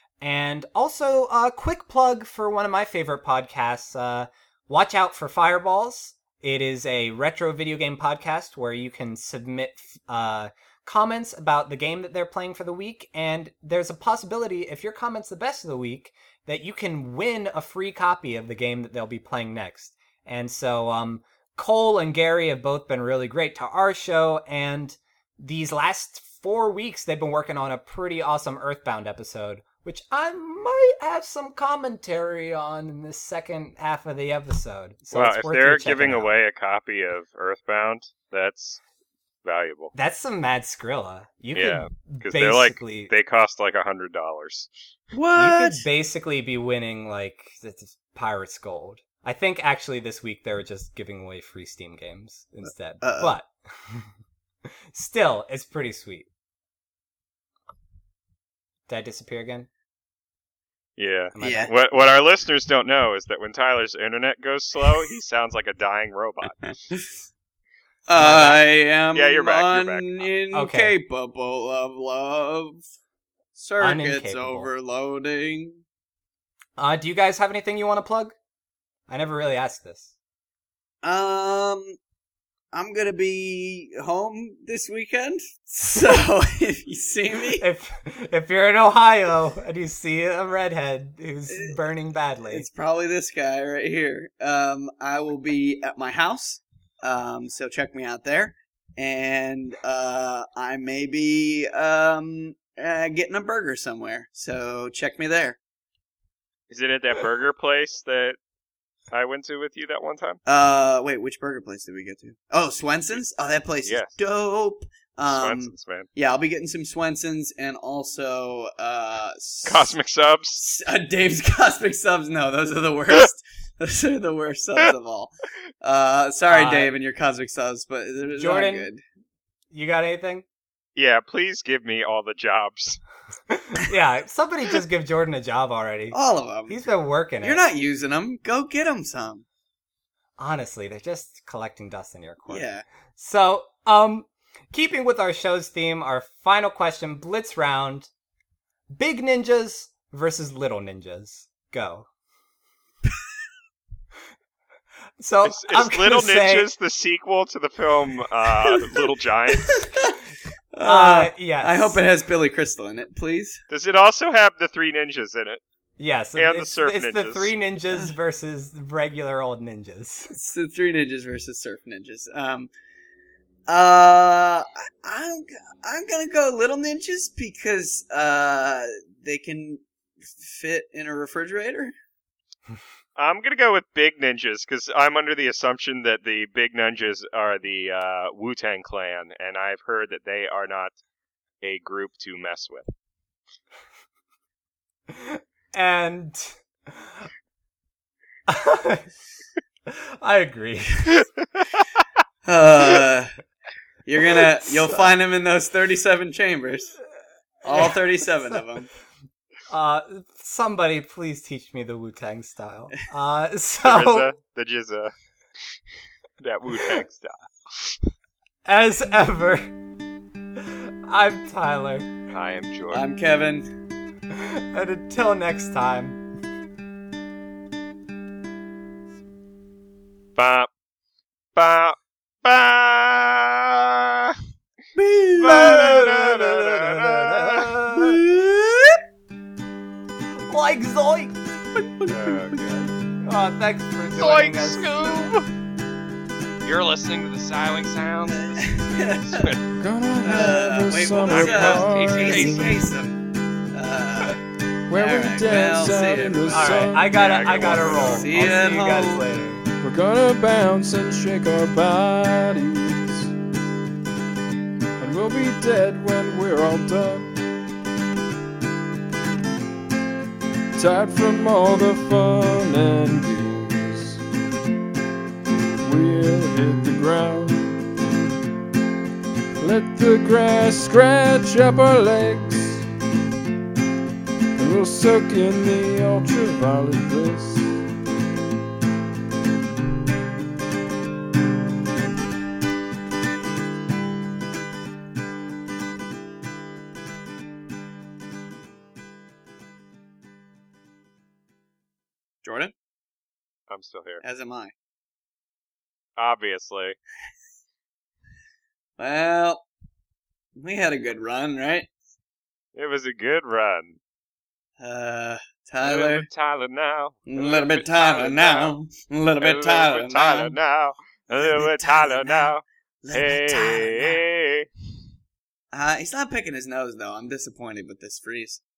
And also, a uh, quick plug for one of my favorite podcasts. Uh, Watch out for Fireballs. It is a retro video game podcast where you can submit uh, comments about the game that they're playing for the week, and there's a possibility if your comment's the best of the week that you can win a free copy of the game that they'll be playing next. And so, um, Cole and Gary have both been really great to our show, and these last four weeks they've been working on a pretty awesome Earthbound episode, which I might have some commentary on in the second half of the episode. So wow, it's if worth you they're checking giving out. away a copy of Earthbound, that's valuable. that's some mad Skrilla. You Yeah, could 'cause they're like- basically They cost like a hundred dollars. You What? could basically be winning like th- th- Pirates Gold. I think actually this week they were just giving away free Steam games instead. Uh, Uh-oh. But still, it's pretty sweet. Did I disappear again? Yeah. Am I Yeah. back? What what our listeners don't know is that when Tyler's internet goes slow, he sounds like a dying robot. I am Yeah, you're back, you're Okay. incapable of love. Unincapable. Circuits overloading. Uh, do you guys have anything you want to plug? I never really asked this. Um, I'm gonna be home this weekend, so if you see me, If if you're in Ohio and you see a redhead who's burning badly, Uh, it's probably this guy right here. Um, I will be at my house, um, so check me out there, and uh, I may be um uh, getting a burger somewhere, so check me there. Is it at that burger place that I went to with you that one time? Uh, wait, which burger place did we get to? Oh, Swenson's. Oh, that place Yes. is dope. Um, Swenson's, man. yeah, I'll be getting some Swenson's and also uh, s- Cosmic subs. S- Uh, Dave's cosmic subs. No, those are the worst. those are the worst subs of all. Uh, sorry, Uh, Dave, and your cosmic subs, but they're not Jordan? good. you got anything? Yeah, please give me all the jobs. yeah, somebody just give Jordan a job already. All of them. He's been working it. Oh, You're not using them. Go get them some. Honestly, they're just collecting dust in your court. Yeah. So, um, keeping with our show's theme, our final question blitz round: big ninjas versus little ninjas. Go. so Is, I'm is Little gonna say, Ninjas the sequel to the film uh, Little Giants? Uh, Uh, yes. I hope it has Billy Crystal in it, please. Does it also have the three ninjas in it? Yes, and the it's, surf it's the ninjas. three ninjas versus regular old ninjas. It's the three ninjas versus surf ninjas. Um, uh, I- I'm I'm gonna go little ninjas because uh they can fit in a refrigerator. I'm gonna go with Big Ninjas because I'm under the assumption that the Big Ninjas are the uh, Wu Tang Clan, and I've heard that they are not a group to mess with. And I agree. Uh, you're gonna you'll So- find him in those 37 chambers all 37 of them Uh, somebody please teach me the Wu Tang style. Uh, The so RZA, the Jizza, that Wu Tang stuff. as ever, I'm Tyler, I am Jordan. i'm kevin and until next time. Ba ba ba. like Zoink! Oh, thanks for joining Zoink us. Scoob! You're listening to the Siling Sounds. Gonna have uh, a wait what summer was that? party uh, Casey Casey Kasem. uh, where All we right, dance well, see out in ya. the All right, sun. I gotta, Yeah, I gotta I gotta roll. roll. See I'll you at see you guys home. later. We're gonna bounce and shake our bodies, and we'll be dead when we're all done. Tired from all the fun and games, we'll hit the ground. Let the grass scratch up our legs. And we'll soak in the ultraviolet bliss. jordan I'm still here. as am i Obviously. well we had a good run right It was a good run. A uh little tyler bit Tyler now. a little bit tyler now a little bit tyler now Tyler now. A little bit Tyler now. Hey. uh, he's not picking his nose though i'm disappointed with this freeze